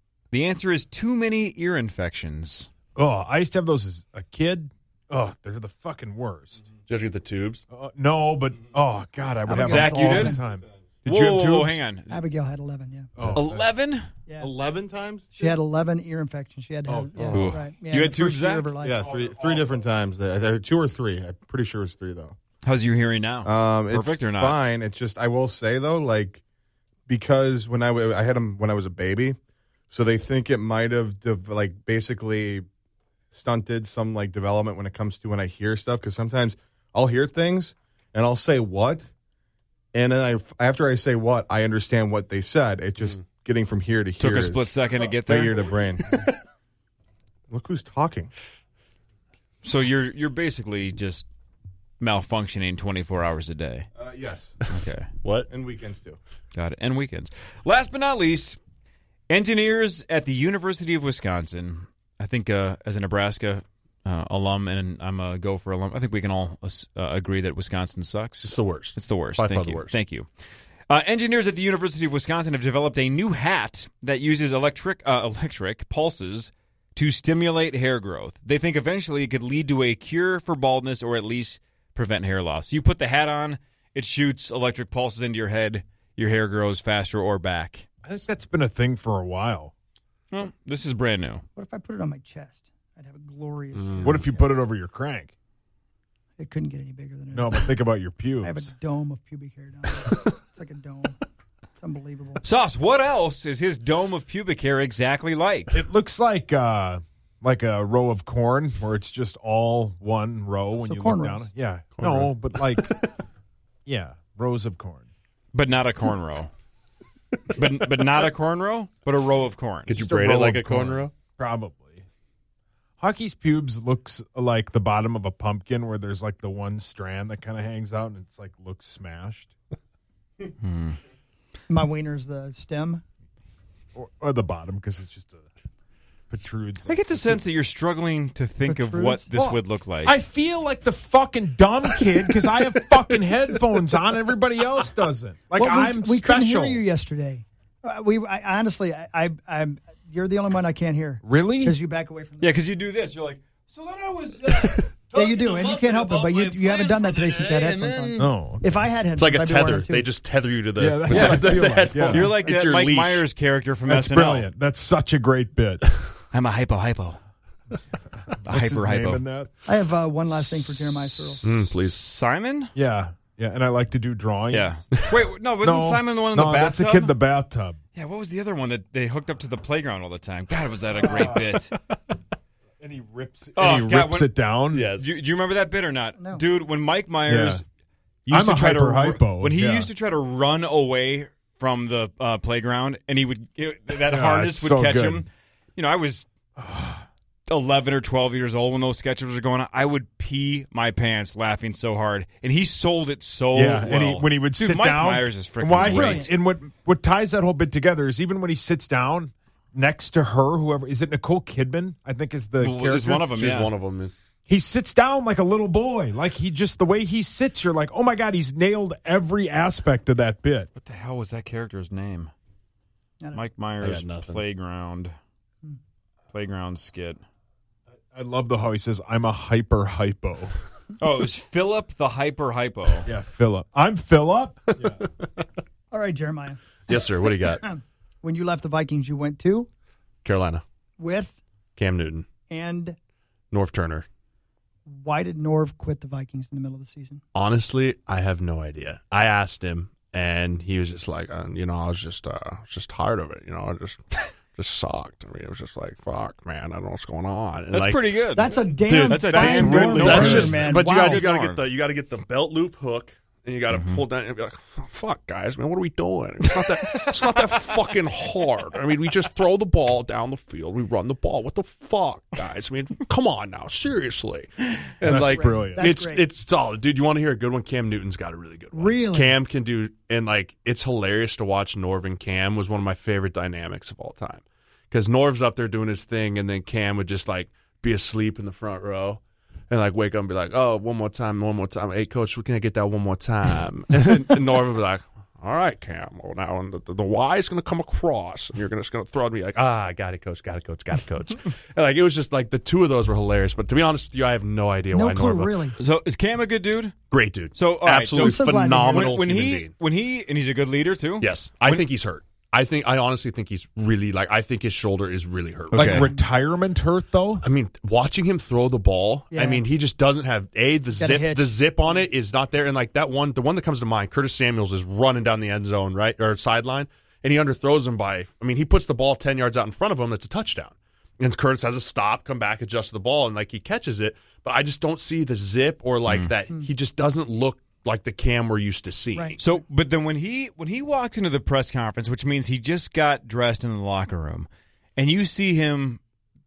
the answer is too many ear infections. Oh, I used to have those as a kid. Oh, they're the fucking worst. Did you get the tubes? Uh, no, but oh god, I would have Zach, them you all did? the time. Did whoa, you have whoa, tubes? whoa, hang on. Abigail had 11, yeah. Oh, Eleven? Yeah. Eleven times? She had 11 ear infections. She had, to have- yeah, Oof. right. Yeah, You the had two, first year Zach? of her life. Yeah, three three different times. There- there- Two or three. I'm pretty sure it was three though. How's your hearing now? Um, Perfect it's or not? Fine. It's just I will say though, like because when I w- I had them when I was a baby, so they think it might have dev- like basically stunted some like development when it comes to when I hear stuff because sometimes I'll hear things and I'll say what, and then I after I say what I understand what they said. It just getting from here to here Mm. Took a is split second to get from there. ear to brain. Look who's talking. So you're you're basically just malfunctioning 24 hours a day. Uh, yes. Okay. What? And weekends too. Got it. And weekends. Last but not least, engineers at the University of Wisconsin. I think uh, as a Nebraska uh, alum, and I'm a Gopher alum, I think we can all uh, agree that Wisconsin sucks. It's the worst. It's the worst. By Thank far the you. worst. Thank you. Uh, engineers at the University of Wisconsin have developed a new hat that uses electric uh, electric pulses to stimulate hair growth. They think eventually it could lead to a cure for baldness or at least prevent hair loss. You put the hat on, it shoots electric pulses into your head. Your hair grows faster or back. I think that's been a thing for a while. Well, this is brand new. What if I put it on my chest? I'd have a glorious. Mm. Mm. What if you put it over your crank? It couldn't get any bigger than it No, is. but think about your I have a pubes. dome of pubic hair down there. it's like a dome. It's unbelievable. Sauce, what else is his dome of pubic hair exactly like? It looks like uh, like a row of corn where it's just all one row when So you cornrows. look down. Yeah, no, Cornrows. but like yeah, rows of corn. But not a cornrow. but but not a cornrow, but a row of corn. Could you Just a braid it row like of a corn. cornrow? Probably. Hockey's pubes looks uh, like the bottom of a pumpkin where there's like the one strand that kind of hangs out and it's like looks smashed. My wiener's the stem. Or, or the bottom because it's just a protrudes. I get the sense that you're struggling to think of what Protrudes? this would look like. I feel like the fucking dumb kid because I have fucking headphones on. Everybody else doesn't. Like Well, we, I'm we couldn't special. hear you yesterday. Uh, we I, honestly, I, I, I'm. You're the only one I can't hear Really? because you back away from. The, yeah, because you do this. You're like, so then I was. Uh, yeah, talking you do, to and you Muffin can't help it. about But you my you haven't done plan that for the today since you day, had and headphones on. then- No. If I had It's headphones, like a I'd be wearing tether. them, too. They just tether you to the. Yeah, that's with what I the- feel the like, headphones. yeah. You're like It's that your Mike leash. Myers character from That's SNL. brilliant. That's such a great bit. I'm a hypo hypo. A What's his hyper name hypo. in that? I have uh, one last thing for Jeremiah Searles. Mm, please. Simon? Yeah, yeah. And I like to do drawings. Yeah. Wait, no, wasn't Simon the one in no, the that's bathtub? the kid in the bathtub. yeah, what was the other one that they hooked up to the playground all the time? God, was that a great bit? And he rips. Oh, and he God, rips when- it down. Do you, do you remember that bit or not, No. dude? When Mike Myers Yeah. used I'm a to try to hyper-hypo, when he yeah. used to try to run away from the uh, playground, and he would it, that Yeah, it's harness would so catch good. him. You know, I was uh, eleven or twelve years old when those sketches were going on. I would pee my pants laughing so hard, and he sold it so Yeah, well. and he, when he would Dude, sit Mike down, Myers is freaking and why he- great. and what what ties that whole bit together is even when he sits down next to her, whoever is it, Nicole Kidman, I think is the Well, there's character. one of them. She's yeah. one of them. man. He sits down like a little boy, like he just the way he sits. You're like, oh my god, he's nailed every aspect of that bit. What the hell was that character's name? don't- Mike Myers got nothing. playground playground skit. I love the how he says, "I'm a hyper hypo." Oh, it was Philip the hyper hypo. yeah, Philip. I'm Philip. All right, Jeremiah. Yes, sir. What do you got? When you left the Vikings, you went to Carolina. with Cam Newton. and North Turner. why did Norv quit the Vikings in the middle of the season? Honestly, I have no idea. I asked him, and he was just like, uh, you know, I was just, uh, I was just tired of it. You know, I just, just sucked. I mean, it was just like, fuck, man, I don't know what's going on. And That's like, pretty good. That's a damn. that's a fine damn goal good for That's Norv Turner, Norv, just, man. but you Wow. got, you got to get the, you got to get the belt loop hook. And you got to pull down and be like, "Fuck, guys, man, what are we doing? It's not that, it's not that fucking hard. I mean, we just throw the ball down the field, we run the ball. What the fuck, guys? I mean, come on now, seriously." And like, brilliant. That's it's great. it's solid, dude. You want to hear a good one? Cam Newton's got a really good one. Really? Cam can do, and like, it's hilarious to watch. Norv and Cam was one of my favorite dynamics of all time because Norv's up there doing his thing, and then Cam would just like be asleep in the front row. And like wake up and be like, oh, one more time, one more time. Hey, coach, we can I get that one more time? and, and Norv would be like, all right, Cam. Well, now and the, the, the Y is going to come across, and you're gonna, just going to throw it to me like, ah, I got it, coach, got it, coach, got it, coach. and like it was just like the two of those were hilarious. But to be honest with you, I have no idea No why clue, Norv really. So is Cam a good dude? Great dude. So, all right, absolutely so- I'm so glad to hear that. phenomenal when human he being. when he and he's a good leader too. Yes, I think he's hurt. I think I honestly think he's really like I think his shoulder is really hurt. Okay. Like Like retirement hurt though. I mean, watching him throw the ball, Yeah. I mean, he just doesn't have a Got a the zip hitch. the zip on it is not there. And like that one, the one that comes to mind, Curtis Samuels is running down the end zone right or sideline, and he underthrows him by. I mean, he puts the ball ten yards out in front of him. That's a touchdown. And Curtis has a stop, come back, adjust the ball, and like he catches it. But I just don't see the zip or like that. Mm-hmm. He just doesn't look like the cam we're used to seeing. Right. So, but then when he when he walks into the press conference, which means he just got dressed in the locker room, and you see him